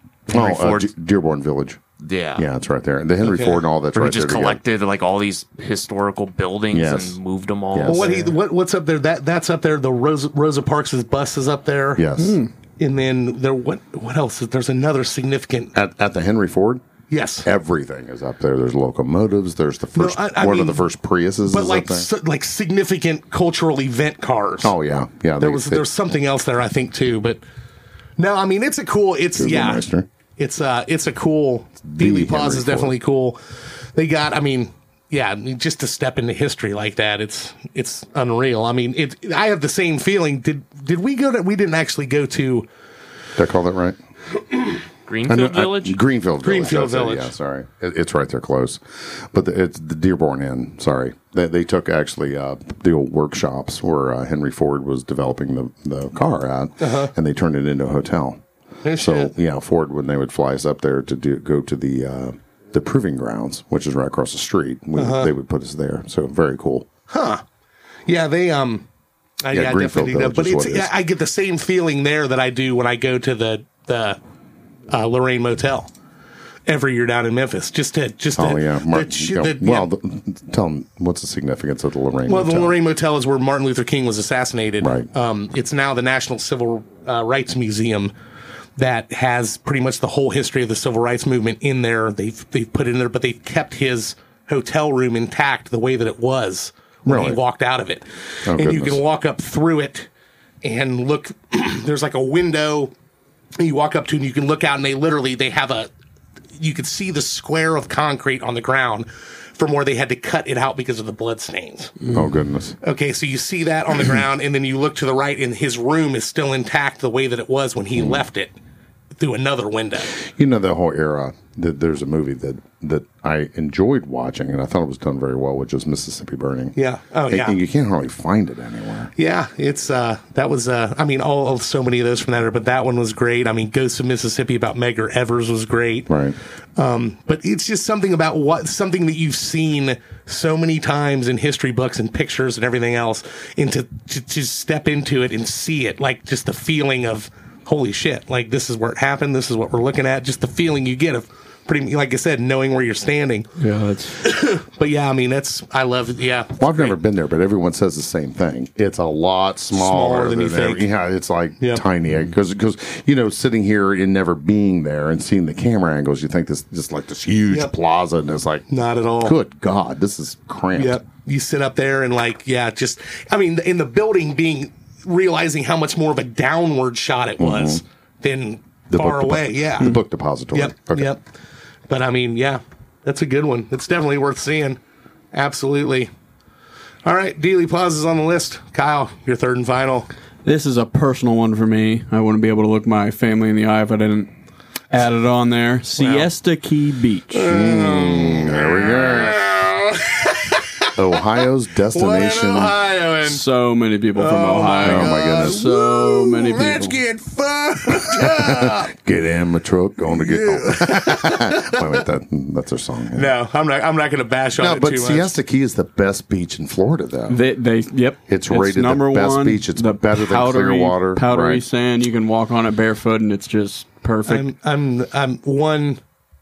Henry oh, uh, Ford. D- Dearborn Village. yeah. Yeah, it's right there. The Henry Okay. Ford and all that's Where he right just there. together. collected like all these historical buildings Yes. and moved them all. Yes. well, what he what, what's up there? That that's up there. The Rosa, Rosa Parks' bus is up there. Yes. And then there what what else? There's another significant. At, at the Henry Ford, Yes. everything is up there. There's locomotives. There's the first I- I one mean- of the first Priuses. but is up like there. si- like significant cultural event cars. oh yeah, yeah. there they- was they- there's something else there I think too. But no, I mean it's a cool. It's Google yeah. Meister. It's uh it's a cool. Dealey Plaza is Henry Ford. definitely cool. They got. I mean. Yeah, I mean, just to step into history like that, it's it's unreal. I mean, it. I have the same feeling. Did did we go to? We didn't actually go to did I call that right? Greenfield I- Village. Greenfield Village. Greenfield that's it, Village. Yeah, sorry, It- it's right there, close. But the, it's the Dearborn Inn. Sorry, they, they took actually uh, the old workshops where uh, Henry Ford was developing the the car at, and they turned it into a hotel. No So Uh-huh. shit. yeah, Ford when they would fly us up there to do go to the uh, the proving grounds, which is right across the street, we, Uh-huh. they would put us there. So very cool. Yeah, they um. I, Yeah, yeah, I Greenfield definitely know, Village but is it's what it is. I get the same feeling there that I do when I go to the the uh, Lorraine Motel every year down in Memphis. Just to just Oh to, yeah, Martin. the ch- yeah, the- well, yeah. the, tell them what's the significance of the Lorraine. well, the Hotel? Lorraine Motel is where Martin Luther King was assassinated. Right. Um, it's now the National Civil uh, Rights Museum that has pretty much the whole history of the civil rights movement in there. They've they've put it in there, but they've kept his hotel room intact the way that it was when Really? he walked out of it. Oh, and you goodness. can walk up through it and look. there's like a window you walk up to and you can look out and they literally they have a you could see the square of concrete on the ground from where they had to cut it out because of the blood stains. Oh goodness. Okay, so you see that on the ground, and then you look to the right, and his room is still intact the way that it was when he left it through another window. You know the whole era that there's a movie that that I enjoyed watching and I thought it was done very well, which is Mississippi Burning. Yeah. Oh, And- yeah. And you can't hardly find it anywhere. Yeah, it's uh that was uh I mean all of so many of those from that era, but that one was great. I mean Ghosts of Mississippi about Meg or Evers was great. Right. Um, But it's just something about what something that you've seen so many times in history books and pictures and everything else, and to to, to step into it and see it, like just the feeling of holy shit, like this is where it happened, this is what we're looking at, just the feeling you get of pretty like I said, knowing where you're standing. Yeah, that's But yeah, I mean that's I love it. Yeah. Well, I've never been there, but everyone says the same thing. It's a lot smaller, Smaller than you think. every- Yeah, it's like Yep. tiny because because you know sitting here and never being there and seeing the camera angles, you think this just like this huge Yep. plaza, and it's like Not at all. Good God, this is cramped. Yep. You sit up there and like, yeah, just I mean, in the building being realizing how much more of a downward shot it was than The far book depo- away. yeah. the book depository. Yep. Yep. But I mean, yeah, That's a good one. It's definitely worth seeing. Absolutely. All right, Dealey pauses on the list. Kyle, your third and final. This is a personal one for me. I wouldn't be able to look my family in the eye if I didn't add it on there. Siesta Key Beach. There we go. Ohio's What an destination. Ohioan. So many people from Ohio. Oh my goodness. So many people. Let's get fucked. Get in my truck, going to get. Wait, wait, that, that's their song. yeah. No, I'm not. I'm not going to bash on No, it but too Siesta Key is the best beach in Florida, though. They, they, yep. It's rated the best beach. It's better than Clearwater, Powdery right. sand. You can walk on it barefoot, and it's just perfect. much. I'm. I'm. I'm one.